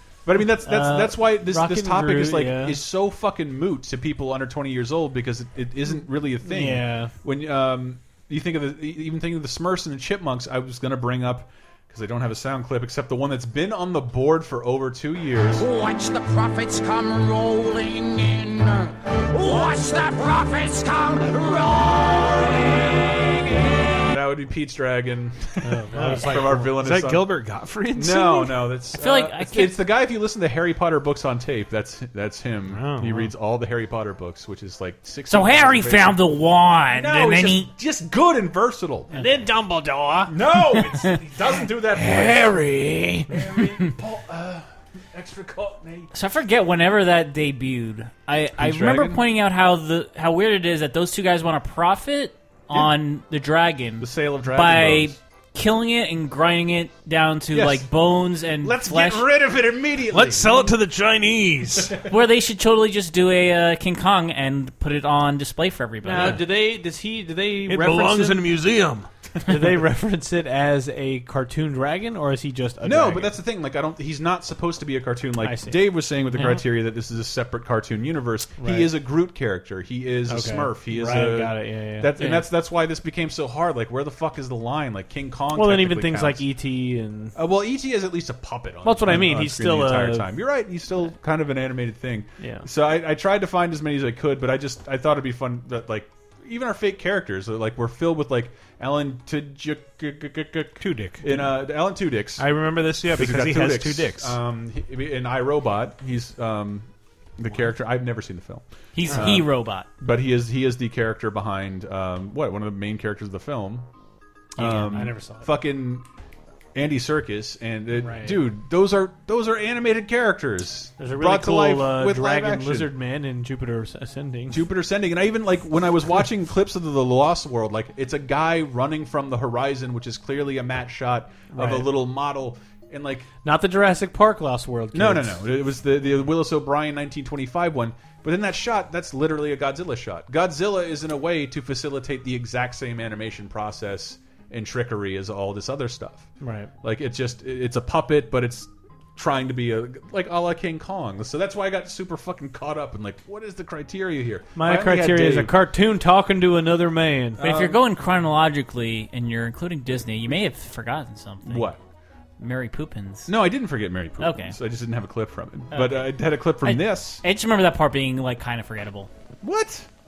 But I mean that's that's Uh, that's why this Rocket this and topic is Groot, like yeah. is so fucking moot to people under twenty years old because it, it isn't really a thing. Yeah. When um you think of the even thinking of the Smurfs and the Chipmunks, I was gonna bring up because I don't have a sound clip except the one that's been on the board for over two years. Watch the profits come rolling in. Watch the profits come rolling in. That would be Pete's Dragon Oh, wow. It's like- from our villainous. is that song. Gilbert Gottfried in No, singing? no, that's. I feel like uh, I it's, can't- it's the guy. If you listen to Harry Potter books on tape, that's that's him. Oh, he reads all the Harry Potter books, which is like six. So Harry found the wand, No, and he's then just, just good and versatile. And then Dumbledore. No, it's, he doesn't do that. voice. Harry. Harry Potter. Uh, extra Cockney. So I forget whenever that debuted. I, I Pete's remember Dragon? pointing out how the how weird it is that those two guys want to profit on the dragon, the sale of dragon by bones. killing it and grinding it down to Yes. like bones and flesh. rid of it immediately. Let's sell it to the Chinese. where they should totally just do a uh, King Kong and put it on display for everybody. Now, do they? Does he? Do they? It reference belongs it- in a museum. do they reference it as a cartoon dragon, or is he just a no, dragon? but that's the thing. Like, I don't. He's not supposed to be a cartoon. I Like see. Dave was saying with the Yeah. criteria that this is a separate cartoon universe. Right. He is a Groot character. He is Okay. a Smurf. He is Right, a. got it, yeah, yeah, yeah. That's, Yeah. And that's that's why this became so hard. Like, where the fuck is the line? Like King Kong. well, then even technically things counts. like ET and Uh, well, E.T. is at least a puppet. On, That's what I on- mean. on He's screen still the entire a- time. You're right. He's still kind of an animated thing. Yeah. So I, I tried to find as many as I could, but I just I thought it'd be fun that like even our fake characters are, like we're filled with like Alan Tudyk Tudyk in uh Alan Tudyk's. I remember this, yeah, he's because got he has two dicks. Uh, Um, he, in iRobot, he's um the character. I've never seen the film. He's Uh, he robot. but he is he is the character behind um, what one of the main characters of the film. Yeah, I never saw it. Fucking Andy Circus and uh, Right. dude, those are those are animated characters. there's a really brought cool to life uh, with live dragon action. lizard man in Jupiter Ascending. Jupiter Sending, and I even like when I was watching clips of the Lost World, like it's a guy running from the horizon, which is clearly a matte shot of a Right. little model, and like Not the Jurassic Park Lost World. Kids. no, no, no. It was the, the Willis O'Brien 1925 one. But in that shot, that's literally a Godzilla shot. Godzilla is in a way to facilitate the exact same animation process and trickery as all this other stuff. Right. Like it's just it's a puppet, but it's trying to be a like a la King Kong. So that's why I got super fucking caught up and like, what is the criteria here? I My only had criteria is a Dave. cartoon talking to another man. But if Um, you're going chronologically and you're including Disney, you may have forgotten something. What? Mary Poopins. No, I didn't forget Mary Poppins. Okay. I just didn't have a clip from it. But I had a clip from I- this. I just remember that part being like kind of forgettable. What?